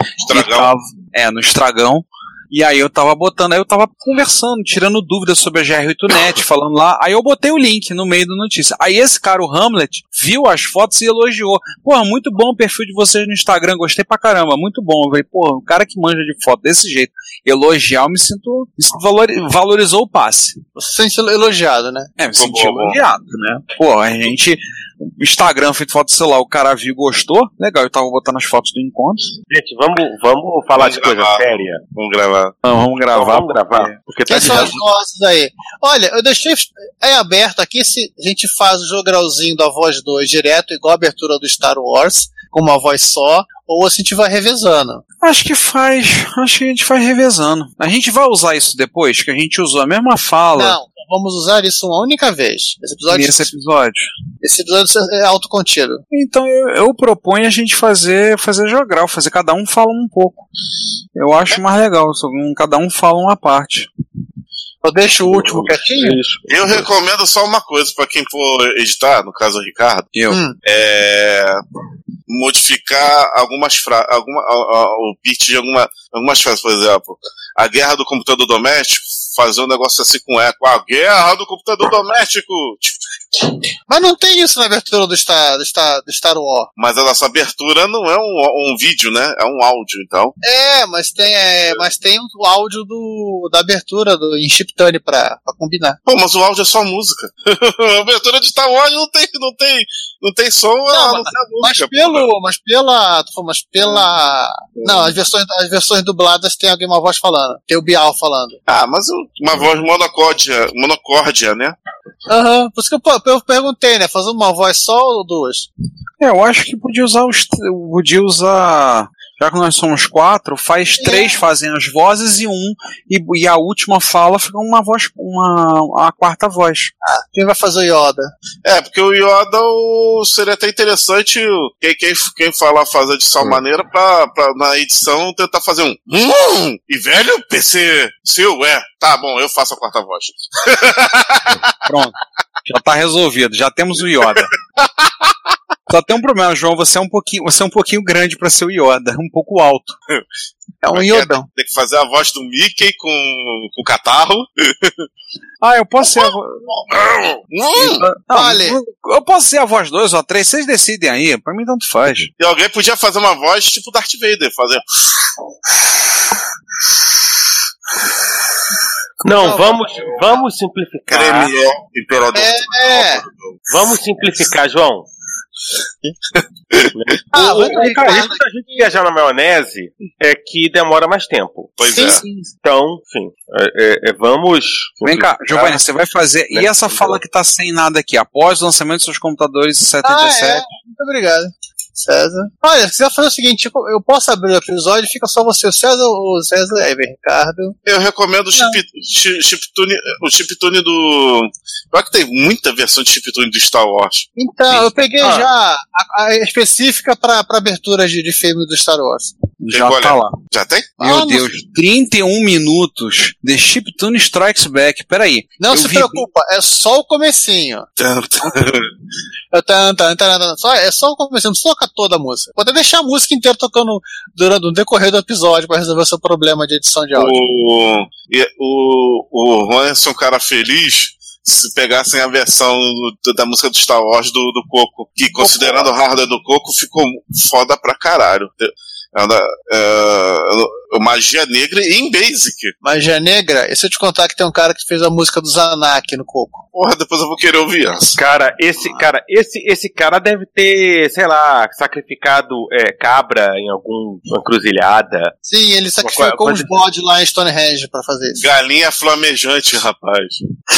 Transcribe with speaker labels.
Speaker 1: Estragão.
Speaker 2: E tava- é, no Estragão. E aí eu tava botando, aí eu tava conversando, tirando dúvidas sobre a GR8net, falando lá. Aí eu botei o link no meio da notícia. Aí esse cara, o Hamlet, viu as fotos e elogiou. Porra, muito bom o perfil de vocês no Instagram, gostei pra caramba, muito bom. Eu falei, porra, um cara que manja de foto desse jeito, elogiar, eu me sinto. Isso valori- valorizou o passe.
Speaker 3: Você se sente elogiado, né?
Speaker 2: É, me
Speaker 1: Ficou
Speaker 2: senti
Speaker 1: bom, bom.
Speaker 2: elogiado, né? Pô, a gente. Instagram feito foto do celular, o cara viu e gostou. Legal, eu tava botando as fotos do encontro.
Speaker 4: Gente, vamos, vamos falar
Speaker 1: Vamos
Speaker 4: de coisa
Speaker 1: gravar.
Speaker 4: séria.
Speaker 1: Vamos gravar.
Speaker 2: Não, Então, vamos gravar.
Speaker 4: vamos gravar. Porque tá
Speaker 3: Quem
Speaker 4: de
Speaker 3: são as
Speaker 4: razão.
Speaker 3: vozes aí? Olha, eu deixei é aberto aqui se a gente faz o jogralzinho da voz 2 direto, igual a abertura do Star Wars, com uma voz só, ou se a gente vai revezando.
Speaker 2: Acho que faz. Acho que a gente vai revezando. A gente vai usar isso depois, que a gente usou a mesma fala
Speaker 3: Não, vamos usar isso uma única vez. Esse episódio, é
Speaker 2: nesse episódio.
Speaker 3: esse episódio é autocontido.
Speaker 2: Então eu, eu proponho a gente fazer fazer jogral, fazer cada um fala um pouco. Eu acho mais legal, só um- cada um fala uma parte.
Speaker 3: Eu deixo o último quietinho.
Speaker 4: Isso.
Speaker 1: Eu recomendo só uma coisa pra quem for editar, no caso o Ricardo,
Speaker 2: Eu.
Speaker 3: Hum.
Speaker 1: é modificar algumas fra alguma, a- a- o pitch de alguma, algumas frases, por exemplo, a guerra do computador doméstico, fazer um negócio assim com eco, a guerra do computador doméstico, Tipo,
Speaker 3: Mas não tem isso na abertura do Star, do Star, do Star Wars.
Speaker 1: mas a nossa abertura não é um, um vídeo, né? É um áudio, então.
Speaker 3: É, mas tem, é, mas tem o áudio do, da abertura do Inchiptane pra, pra combinar.
Speaker 1: Pô, mas o áudio é só música. a abertura de Star Wars não tem, não tem, não tem som, ela não tem a
Speaker 3: Mas
Speaker 1: música. pô.
Speaker 3: pelo. Mas pela. tu falou, Mas pela. Não, as versões, as versões dubladas tem alguém uma voz falando. Tem o Bial falando.
Speaker 1: Ah, mas o- uma voz monocórdia, monocórdia, né?
Speaker 3: Aham. Por isso que eu, pô, eu perguntei, né? Fazer uma voz só ou duas?
Speaker 2: É, eu acho que podia usar os. Podia usar. Já que nós somos quatro, faz
Speaker 3: É.
Speaker 2: três fazem as vozes e um. E, e a última fala fica uma voz. Uma, a quarta voz.
Speaker 3: Quem vai fazer o Yoda?
Speaker 1: É, porque o Yoda o- seria até interessante o- quem, quem, quem falar fazer de tal maneira pra, pra na edição tentar fazer um. Hum! E velho PC seu, é. Tá bom, eu faço a quarta voz.
Speaker 2: Pronto. Já tá resolvido. Já temos o Yoda. Só tem um problema, João. Você é um pouquinho, você é um pouquinho grande pra ser o Yoda. Um pouco alto.
Speaker 3: É um Yodão.
Speaker 1: Tem que fazer a voz do Mickey com, com o catarro.
Speaker 2: Ah, eu posso ser a voz.
Speaker 1: Hum!
Speaker 3: Vale.
Speaker 2: Eu posso ser a voz 2 ou 3. Vocês decidem aí. Pra mim, tanto faz.
Speaker 1: E alguém podia fazer uma voz tipo Darth Vader, fazer.
Speaker 4: Não, vamos, vamos simplificar.
Speaker 1: Premier Imperador.
Speaker 3: É.
Speaker 4: Vamos simplificar, João.
Speaker 3: Ah,
Speaker 4: o,
Speaker 3: mas
Speaker 4: o risco da gente viajar na maionese é que demora mais tempo.
Speaker 1: Pois
Speaker 3: sim,
Speaker 1: é.
Speaker 3: sim.
Speaker 4: Então, enfim, é, é, é, vamos.
Speaker 2: Vem cá, Giovanni, você vai fazer. E
Speaker 4: Né?
Speaker 2: essa fala que tá sem nada aqui? Após o lançamento de seus computadores em
Speaker 3: Ah,
Speaker 2: 77.
Speaker 3: é. Muito obrigado. César. Olha, se quiser fazer o seguinte, eu- eu posso abrir o episódio, fica só você, o César, o César, Ever, Ricardo.
Speaker 1: Eu recomendo o chip, chi- chiptune, o chiptune do. Olha que tem muita versão de chiptune do Star Wars.
Speaker 3: Então, eu peguei
Speaker 4: Ah.
Speaker 3: já a, a específica pra, pra abertura de, de filme do Star Wars.
Speaker 2: Já
Speaker 1: Tem
Speaker 2: tá
Speaker 1: qual
Speaker 2: lá.
Speaker 1: Já tem?
Speaker 2: Meu
Speaker 3: Ah, não-
Speaker 2: Deus, 31 minutos. The Chiptune Strikes Back. Peraí.
Speaker 3: Não
Speaker 2: Eu
Speaker 3: se
Speaker 2: vi-
Speaker 3: preocupa, é só o comecinho.
Speaker 1: Tanto.
Speaker 3: Eu tan, tan, tan, tan, só, é só o comecinho, não precisa tocar toda a música. Pode deixar a música inteira tocando durante o decorrer do episódio pra resolver o seu problema de edição de áudio.
Speaker 1: O, e- o, o Ronson é um cara feliz se pegassem a versão do- da música do Star Wars do, do Coco. Que considerando o hardware do Coco, ficou foda pra caralho. Ela- é, eu não- Magia Negra em Basic.
Speaker 3: Magia Negra, e se eu te contar que tem um cara que fez a música do Zanak no Coco?
Speaker 1: Porra, depois eu vou querer ouvir essa.
Speaker 4: Cara, esse cara, esse, esse cara deve ter, sei lá, sacrificado é, cabra em alguma cruzilhada.
Speaker 3: Sim, ele sacrificou
Speaker 4: coisa-
Speaker 3: uns bodes lá em Stonehenge pra fazer isso.
Speaker 1: Galinha flamejante, rapaz.